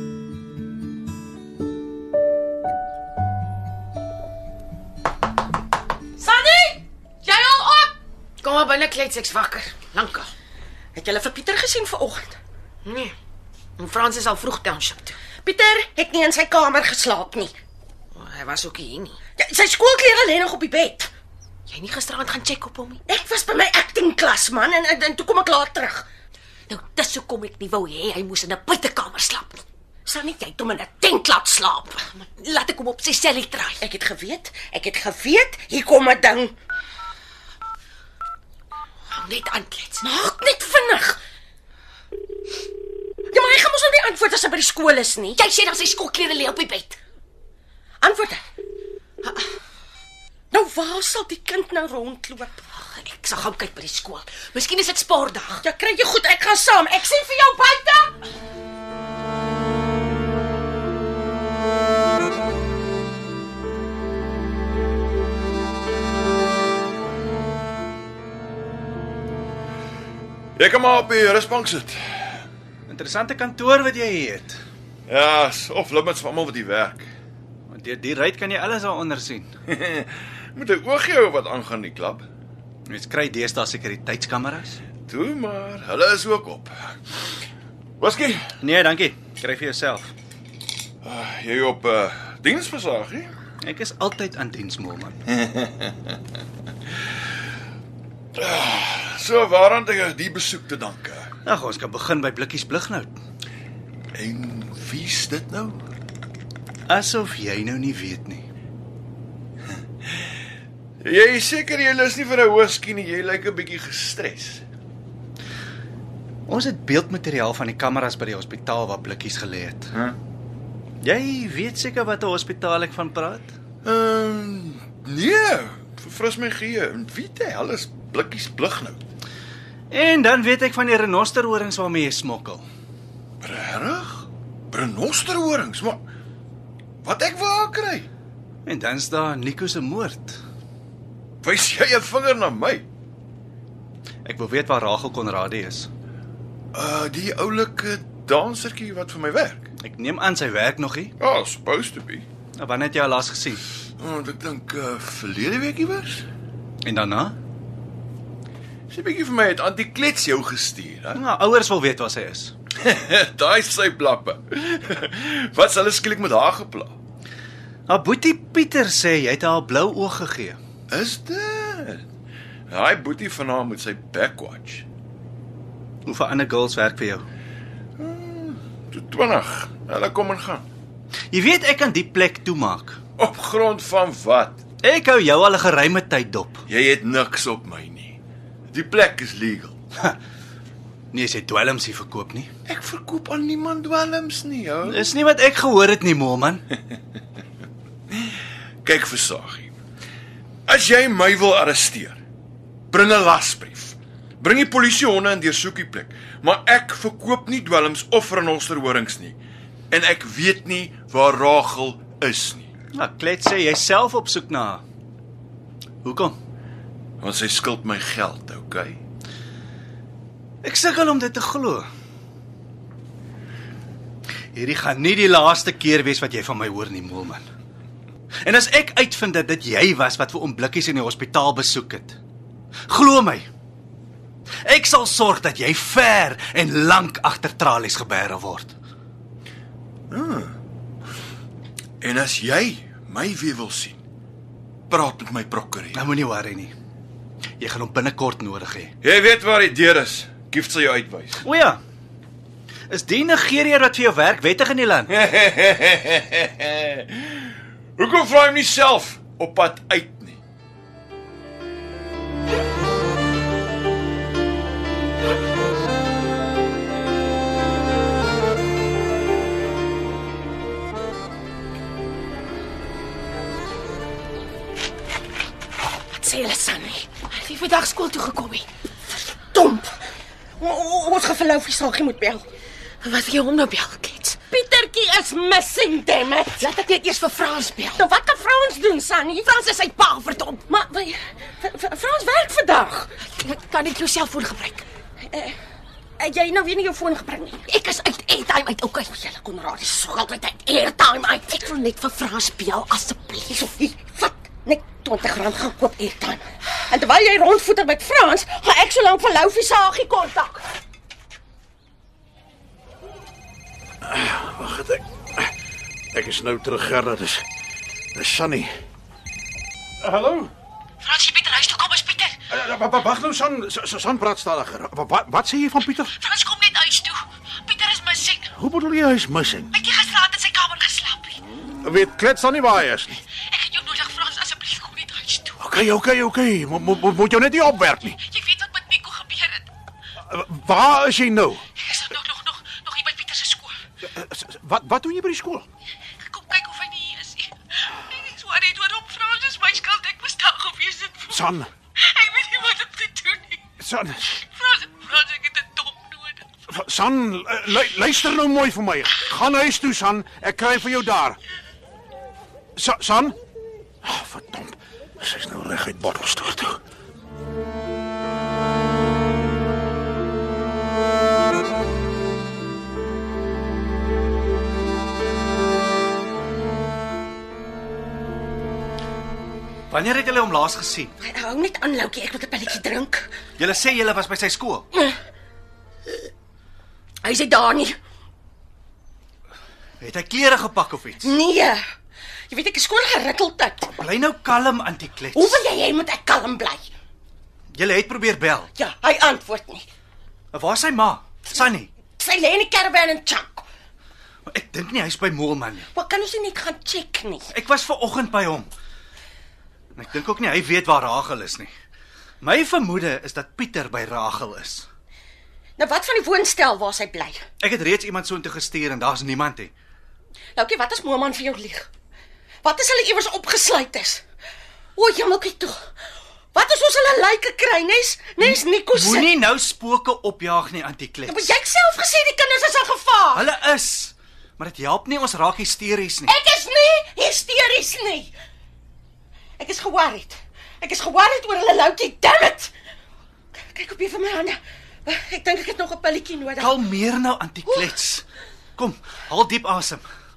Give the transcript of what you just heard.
Sunny, jy al op? Kom maar binne klets ek's wakker. Lankal. Het jy hulle vir Pieter gesien vanoggend? Nee. En Frans is al vroeg township toe. Pieter het nie in sy kamer geslaap nie. Oh, Hy was ook nie hier nie. Ja, Sy skoolklere lê nog op die bed. Jy het nie gisteraand gaan check op hom nie. Ek was by my acting klas man en, en, en toe kom ek laat terug. Nou dis hoekom ek nie wou hê hy moes in 'n buitekamer slaap nie. Sunny, jy het hom in 'n tent laat slaap. Maar Laat ek hom op sy sellie try. Ek het geweet, ek het geweet hier kom 'n ding. Hou net aan klets. Maak net vinnig. Ja, maar hy gaan mos nog nie antwoord as hy by die skool is nie. Jy sê dan sy skoolklere lê op die bed. Antwoord hy. Nou waar sal die kind nou rondloop? Ag, ek sal gaan kyk by die skool. Miskien is dit spaardag. Ja, kry jy goed, ek gaan saam. Ek sê vir jou buite. Jy kan maar op die rusbank sit. Interessante kantoor wat jy hier het. Ja, is of limits vir almal wat hier werk. Want deur die ruit kan jy alles daaronder sien. Moet 'n oogie hou wat aangaan in die klub. Mens kry deesdae sekuriteitskameras. Toe maar, hulle is ook op. Waskie, Nee, dankie. Kry vir jouself. jy op uh, diensversaag, hè? Ek is altyd aan diens, Moelman. So waaraan ek die besoek te danke. Ag, ons kan begin by blikkies blighnout. En wie's dit nou? Asof jy nou nie weet nie. Jy is seker jy lus nie vir 'n whisky nie. Jy lyk 'n bietjie gestres. Ons het beeldmateriaal van die kameras by die hospitaal waar blikkies gelê het. Hæ? Jy weet seker wat 'n hospitaal ek van praat? Ehm nee, verfris my geheue. En Wie te hel is blikkies blig nou? En dan weet ek van die renosterhorings waarmee jy smokkel. Regtig? Brenosterhorings, maar wat ek wou kry. En dan's daar Nico se moord. Wys jy 'n vinger na my? Ek wil weet waar Rachel Konradi is. Uh die oulike dansertjie wat vir my werk. Ek neem aan sy werk nog nie. Ja, oh, supposed to be. Nou, Wanneer het jy haar laas gesien? Want ek dink uh verlede week iewers. En daarna? Sy bietjie vir my het antiklets jou gestuur, hè? Nou, ouers wil weet waar sy is. Daai sy blappe. wat sal hulle skielik met haar gepla? Haar boetie Pieter sê jy het haar blou oog gegee. Is dit? Daai boetie van haar met sy backwatch. Hoeveel ander girls werk vir jou? Toe 20. Hulle kom en gaan. Jy weet ek kan die plek toemaak. Op grond van wat? Ek hou jou al 'n geruime tyd dop. Jy het niks op my nie. Die plek is legal. Nee, sy dwelms hier verkoop nie. Ek verkoop aan niemand dwelms nie, ou. Dis nie wat ek gehoor het nie, Moelman. Kyk vir Saggie. As jy my wil arresteer, bring 'n lasbrief. Bring die polisie honde en deursoek die plek. Maar ek verkoop nie dwelms of renosterhorings nie. En ek weet nie waar Rachel is nie. Nou, klets sê jy self op soek na haar. Hoekom? Want sy skuld my geld, okay? Ek sukkel om dit te glo. Hierdie gaan nie die laaste keer wees wat jy van my hoor nie, Moelman. En as ek uitvind dat dit jy was wat vir oomblikkies in die hospitaal besoek het, glo my. Ek sal sorg dat jy ver en lank agter tralies gebeere word. En as jy my weer wil sien, praat met my prokureur. Nou moenie worry nie. Jy gaan hom binnekort nodig hê. Jy weet waar die deur is. Gift sal jou uitwys. O ja. Is die Nigeriër wat vir jou werk wettig in die land? Hoekom vra hom nie self op pad uit nie? Wat sê hulle Sunny? Hy het vandag skool toe gekom hê. Domp. O- o- Ons geverlou vir Saggie moet bel. Wat wil jy hom nou bel, klets? Pieter Jantjie is missing, damn it. Laat ek net eers vir Frans bel. Nou wat kan Frans doen, Sunny? Frans is sy pa verdom. Maar w- w- Frans werk vandag. Ek kan net jou selfoon gebruik. Het jy nou weer nie jou foon gebring nie? Ek is uit airtime uit. Okay, Julle Konrad is so altyd uit airtime uit. ek wil net vir Frans bel asseblief. Hierso, hier, vat net R20 gaan koop airtime. En terwyl jy rondvoeter met Frans, gaan ek so lank vir Loufie Sagie kontak. Wag, het ek ek is nou terug Gerda, dis dis Sunny. Eh, Hallo. Fransie Pieter, huis toe kom ons Pieter. Wag nou San San- San praat stadiger. Wa- Wat wat sê jy van Pieter? Frans kom net huis toe. Pieter is missing. Hoe bedoel jy hy's missing? Ek het gisteraand in sy kamer geslaap. Piet. Weet klets dan nie waar hy is nie. Ek het jou nodig, Frans, asseblief kom net huis toe. Okay, okay, okay. Mo- mo- mo- Moet jou net nie opwerk nie. Jy weet wat met Nico gebeur het. Wa- Waar is jy nou? Ek is nog nog nog nog hier by Pieter se skool. Eh, s- s- Wat wat doen jy by die skool? Ek kom kyk of hy nie hier is nie. Ek is worried oor hom, Frans, is my skuld. Ek moes daar gewees het. San. Ek weet nie wat om te doen nie. San, Frans, Frans, ek het 'n dop nodig. San, eh, lu- luister nou mooi vir my. Gaan huis toe, San. Ek kry vir jou daar. Sa- San? Oh, verdomp. Sy's nou reguit bottels toe toe. Wanneer het julle hom laas gesien? Hou net aan, Loutjie, ek moet 'n pilletjie drink. Julle sê julle was by sy skool. Hy sê daar nie. Het hy klere gepak of iets? Nee. Jy weet ek is skoon gerikkel dit. Bly nou kalm, Antie Klets. Hoe wil jy hê moet ek kalm bly? Julle het probeer bel. Ja, hy antwoord nie. Waar is sy ma? Sunny. Sy lê in die karavaan en chak. Ek dink nie hy's by Moelman nie. Wat kan ons nie net gaan check nie? Ek was ver oggend by hom. En ek dink ook nie hy weet waar Ragel is nie. My vermoede is dat Pieter by Ragel is. Nou wat van die woonstel waar sy bly? Ek het reeds iemand soontoe gestuur en daar's niemand nie. Loukie, Nou, wat as Moman vir jou lieg? Wat as hulle iewers opgesluit is? O, jammerkie toe. Wat as ons hulle lyke kry, nes? Nes Nico se. Moenie nou spooke opjaag nie, Antie Ja, Maar Klets. jy het self gesê die kinders is in gevaar. Hulle is, maar dit help nie ons raak hysteries nie. Ek is nie hysteries nie. Ek is geworried. Ek is geworried oor hulle Loukie, damn it. K- Kyk op hier vir my hande. Ek dink ek het nog 'n pilletjie nodig. Kalmeer nou, Antie Klets. Kom, haal diep asem.